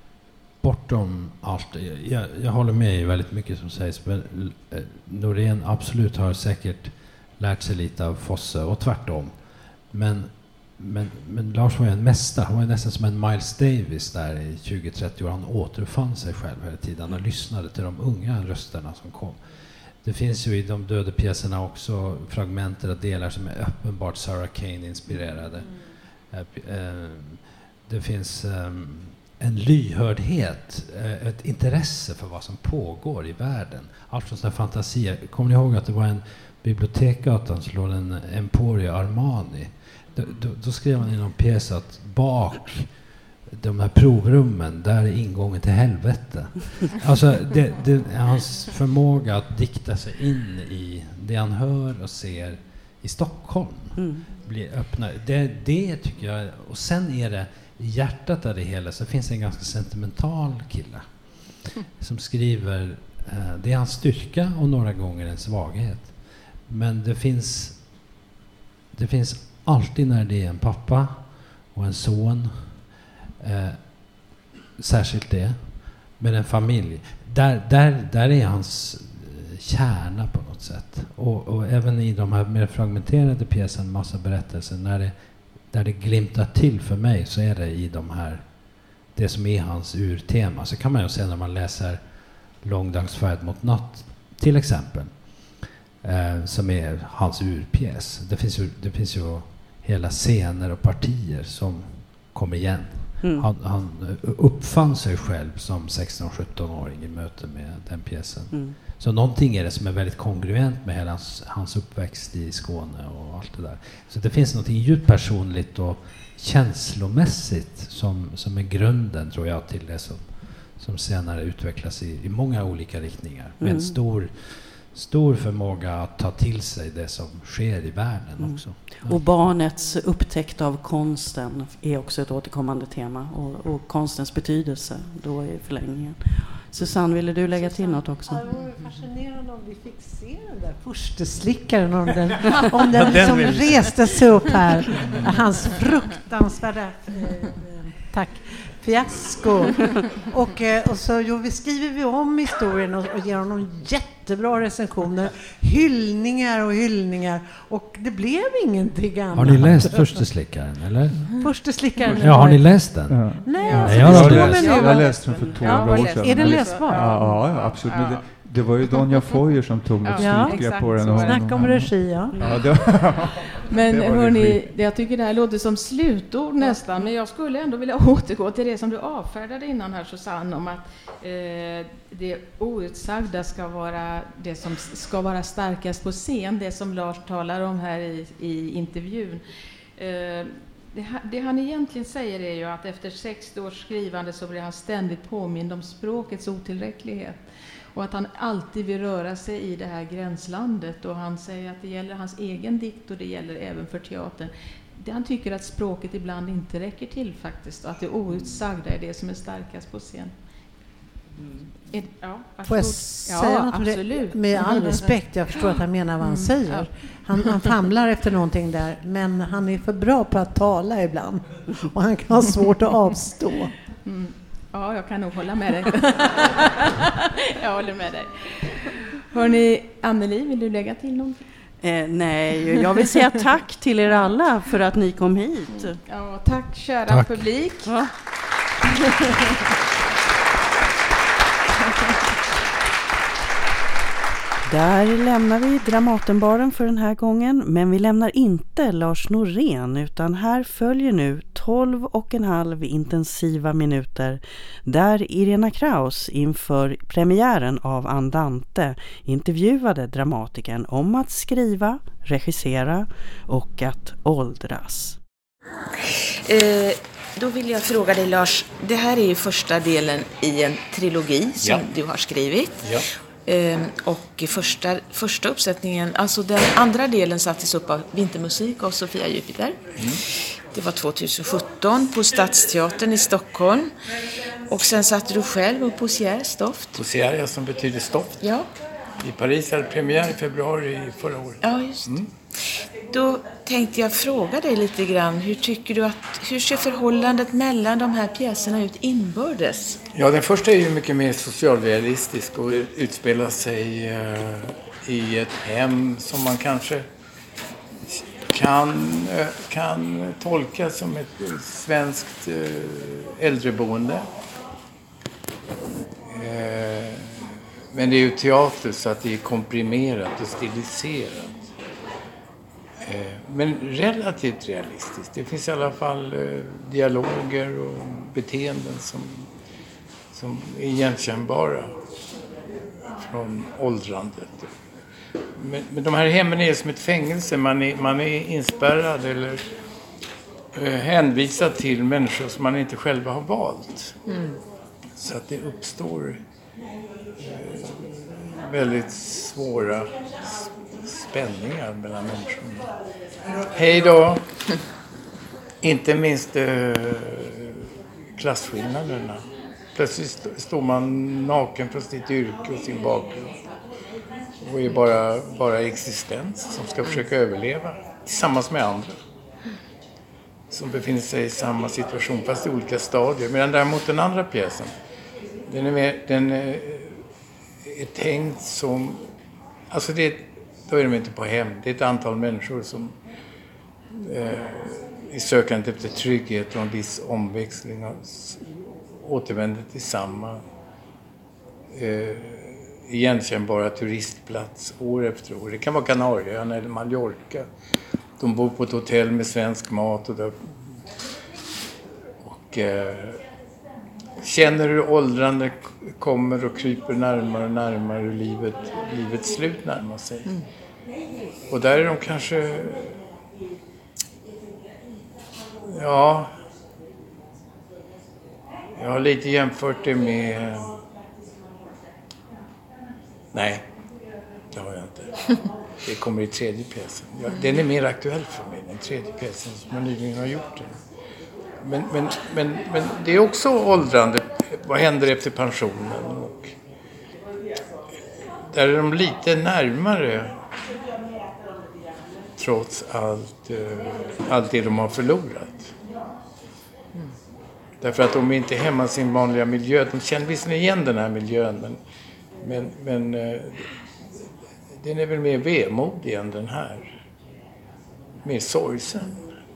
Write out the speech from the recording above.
bortom allt, jag, jag håller med i väldigt mycket som sägs, men eh, Norén absolut har säkert lärt sig lite av Fosse och tvärtom. Men men, men Lars var ju en mästare. Han var nästan som en Miles Davis där i 20-30 år. Han återfann sig själv hela tiden och lyssnade till de unga rösterna som kom. Det finns ju i de döda pjäserna också fragment och delar som är uppenbart Sarah Kane-inspirerade. Mm. Eh, det finns ehm, en lyhördhet, eh, ett intresse för vad som pågår i världen. Allt från sådana fantasier. Kommer ni ihåg att det var en Bibliotekgatan som låg en Emporio Armani då, då, då skrev han i någon pjäs att bak de här provrummen, där är ingången till helvete. Alltså, det, det, hans förmåga att dikta sig in i det han hör och ser i Stockholm mm. blir öppnare. Det, det tycker jag, och sen är det i hjärtat av det hela så finns det en ganska sentimental kille som skriver, eh, det är hans styrka och några gånger en svaghet. Men det finns, det finns alltid när det är en pappa och en son, eh, särskilt det, med en familj, där, där, där är hans eh, kärna på något sätt. Och, och även i de här mer fragmenterade pjäserna, massa berättelser, när det, där det glimtar till för mig så är det i de här, det som är hans urtema. Så kan man ju se när man läser Långdagsfärd mot natt, till exempel, eh, som är hans urpjäs. Det finns ju, det finns ju hela scener och partier som kommer igen. Mm. Han, han uppfann sig själv som 16-17-åring i möte med den pjäsen. Mm. Så någonting är det som är väldigt kongruent med hela hans, hans uppväxt i Skåne och allt det där. Så det finns något djupt personligt och känslomässigt som, som är grunden, tror jag, till det som, som senare utvecklas i, i många olika riktningar. Med Mm. en stor, stor förmåga att ta till sig det som sker i världen Mm. också. Och barnets upptäckt av konsten är också ett återkommande tema och, och konstens betydelse då i förlängningen. Susanne, ville du lägga till något också? Det vore fascinerande om vi fick se den där furstaslickaren, om den, om den liksom vi se. reste sig upp här. Hans fruktansvärda eh, eh, tack, fiasko. Och, eh, och så jo, vi skriver vi om historien och, och ger honom jättebra recensioner, hyllningar och hyllningar. Och det blev ingenting annat. Har ni läst Furstaslickaren, eller? Furstaslickaren? Ja, har ni läst den? Ja. Nej, Ja. alltså, Jag har läst- Jag har läst den för två Ja, år sedan. Är den läsbar? Ja, ja absolut. Ja. Det, det var ju Donja Foyer som tog något Ja, stryk på den. det. Snacka om regi, ja. Ja, det var, Men Det hörni, regi. jag tycker det här låter som slutord nästan, men jag skulle ändå vilja återgå till det som du avfärdade innan här Susanne, om att eh, det outsagda ska vara det som ska vara starkast på scen, det som Lars talar om här i, i intervjun. Eh, det, det han egentligen säger är ju att efter 60 års skrivande så blir han ständigt påmind om språkets otillräcklighet. Och att han alltid vill röra sig i det här gränslandet. Och han säger att det gäller hans egen dikt och det gäller även för teatern. Det han tycker att språket ibland inte räcker till faktiskt. Och att det outsagda är det som är starkast på scen. Är, ja, Får jag säga ja, något absolut. Med all respekt, jag förstår att han menar vad han säger. Han, han famlar efter någonting där, men han är för bra på att tala ibland. Och han kan ha svårt att avstå. Mm. Ja, jag kan nog hålla med dig. jag håller med dig. Hörni, Anneli, vill du lägga till någonting? Eh, nej, jag vill säga tack till er alla för att ni kom hit. Ja, tack kära Tack. publik. Ja. Där lämnar vi Dramatenbaren för den här gången, men vi lämnar inte Lars Norén utan här följer nu 12 och en halv intensiva minuter där Irena Kraus inför premiären av Andante intervjuade dramatikern om att skriva, regissera och att åldras. Eh, då vill jag fråga dig Lars, det här är ju första delen i en trilogi som Ja. du har skrivit. Ja. Eh, och första, första uppsättningen, alltså den andra delen sattes upp av Vintermusik av Sofia Jupiter. Det var 2017 på Stadsteatern i Stockholm. Och sen satte du själv upp hos Pierre Stoft. Poseria som betyder stoft. Ja, I Paris hade premiär i februari förra året. ja just det. Då tänkte jag fråga dig lite grann, hur tycker du att, hur ser förhållandet mellan de här pjäserna ut inbördes? Ja, den första är ju mycket mer socialrealistisk och utspelar sig eh, i ett hem som man kanske kan, eh, kan tolka som ett svenskt eh, äldreboende. Men det är ju teater så att det är komprimerat och stiliserat. Eh, Men relativt realistiskt. Det finns i alla fall eh, dialoger och beteenden som, som är igenkännbara från åldrandet. Men, men de här hemmen är som ett fängelse. Man är, man är inspärrad eller eh, hänvisad till människor som man inte själva har valt. Så att det uppstår eh, väldigt svåra spänningar mellan människorna. Hej då! Inte minst eh, klasskillnaderna. Plötsligt st- står man naken från sitt yrke och sin bakgrund. Och är bara, bara existens som ska försöka överleva tillsammans med andra. Som befinner sig i samma situation fast i olika stadier. Medan däremot den andra pjäsen, den är, mer, den är, är tänkt som... Alltså det, är- då är de inte på hem. Det är ett antal människor som eh, i sökandet efter trygghet och en viss omväxling har återvänder till samma eh, igenkännbara turistplats år efter år. Det kan vara Kanarieöarna eller Mallorca. de bor på ett hotell med svensk mat och, där, och eh, känner hur åldrande kommer och kryper närmare och närmare hur livet, livets slut närmar sig. Mm. Och där är de kanske... Ja... Jag har lite jämfört det med... Nej, det har jag inte. Det kommer i tredje pjäsen. Den är mer aktuell för mig, den tredje pjäsen som jag nyligen har gjort. Den. Men, men, men, men det är också åldrande. Vad händer efter pensionen? Och där är de lite närmare trots allt, eh, allt det de har förlorat. Därför att de är inte hemma i sin vanliga miljö. De känner visserligen igen den här miljön men, men, men eh, den är väl mer vemodig än den här. Mer sorgsen.